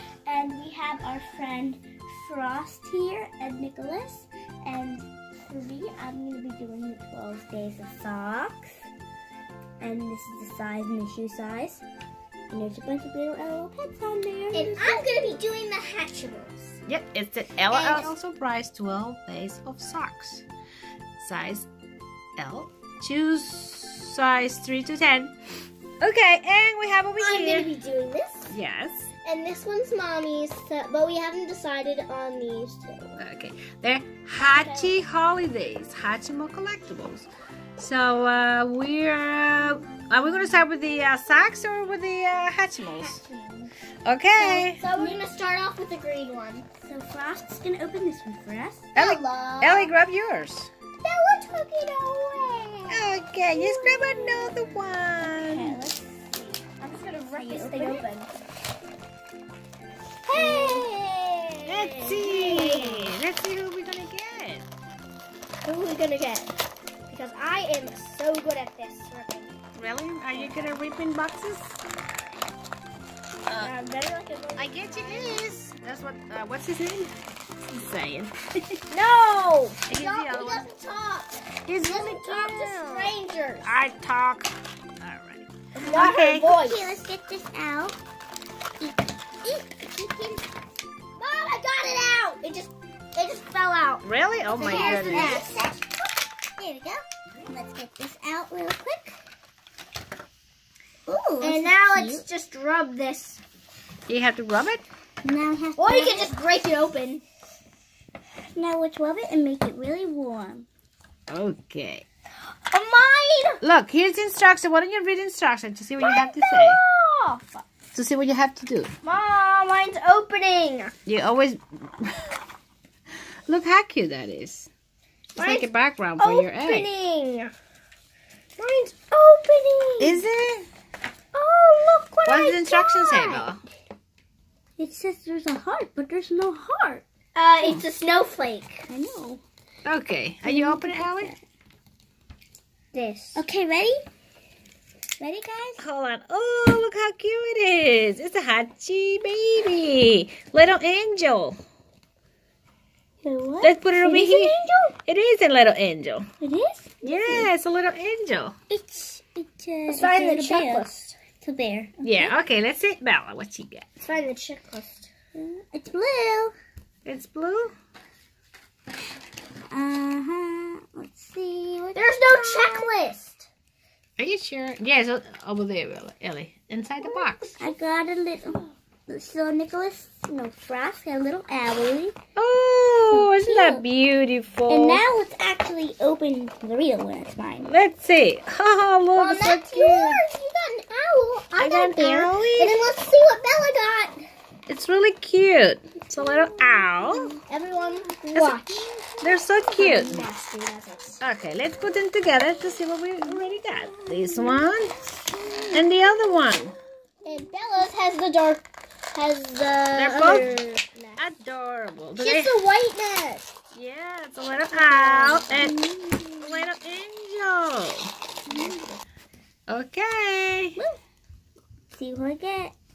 And we have our friend Frost here and Nicholas. And for me, I'm going to be doing the 12 days of socks. And this is the size and the shoe size. And there's a bunch of little L pets on there. And I'm going to be doing the Hatchimals. Yep, it's the Ella And- also price 12 days of socks. Size L. Choose size 3 to 10. Okay, and we have over here. I'm going to be doing this. Yes. And this one's mommy's, but we haven't decided on these two. Okay, they're Hatchy Holidays, Hatchimals Collectibles. So uh, we're uh, are we going to start with the uh, socks or with the uh, Hatchimals? Okay. So we're going to start off with the green one. So Frost's going to open this one for us. Ellie, Hello. Ellie, grab yours. Bella took it away. Okay, just grab another Okay, one. let's see. I'm just to rip this thing open. Hey! Let's see. Let's see who we're gonna get. Who are we going to get? Because I am so good at this ripping. Really? Are you good at ripping boxes? Uh, I'm better like a I get you this. That's what. Uh, what's his name? He's saying. No! Here's the No, other he one. doesn't talk. He's He doesn't talk to strangers. I talk. All right. Not Okay. her voice. Okay, let's get this out. Mom, I got it out. It just, it just fell out. Really? Oh my Here's the goodness. There we go. Let's get this out real quick. Ooh, And now is let's just rub this. Do You have to rub it. now we have Or to you can just break it open. Now let's rub it and make it really warm. Okay. Oh, mine! Look, here's the instruction. Why don't you read the instruction to see what you have to say? Off. To see what you have to do. Mom, mine's opening. You always look how cute that is. It's like a Mine's background for your egg. Opening. Mine's opening. Is it? oh, look what What I does the instructions say, got. Bella? It says there's a heart, but there's no heart. Uh, it's a snowflake. I know. Okay. Are you opening it, Allie? This. Okay, ready? Ready, guys? Hold on. Oh, look how cute it is. It's a Hatchy baby. Little angel. What? Let's put it over It is here. an angel? It is a little angel. It is? Yeah, it's a little angel. It's it's uh, Let's find the it's a bear. checklist. It's a bear. Yeah, okay, let's see. Bella, what she got? Let's find the checklist. Uh, It's blue. It's blue. Uh huh. Let's see. What There's no checklist. Are you sure? Yes, o- over there, Bella. Ellie. Inside the box. I got a little. So Nicholas, no, Frost got a little owlie. Oh, isn't that beautiful? And now let's actually open the real one. It's mine. Let's see. Oh, look, Well, it's so that's cute. yours. You got an owl. I, I got, got a an bear. owlie. And then let's see what Bella got. It's really cute. It's a little owl. Everyone, a- watch. They're so cute. Nasty, that's it. Okay, let's put them together to see what we already got. This one and the other one. And Bella's has the dark, has the. They're both- nest. Adorable. Do the white nest. Yeah, it's a little owl and a little angel. Mm-hmm. Okay. See what I get.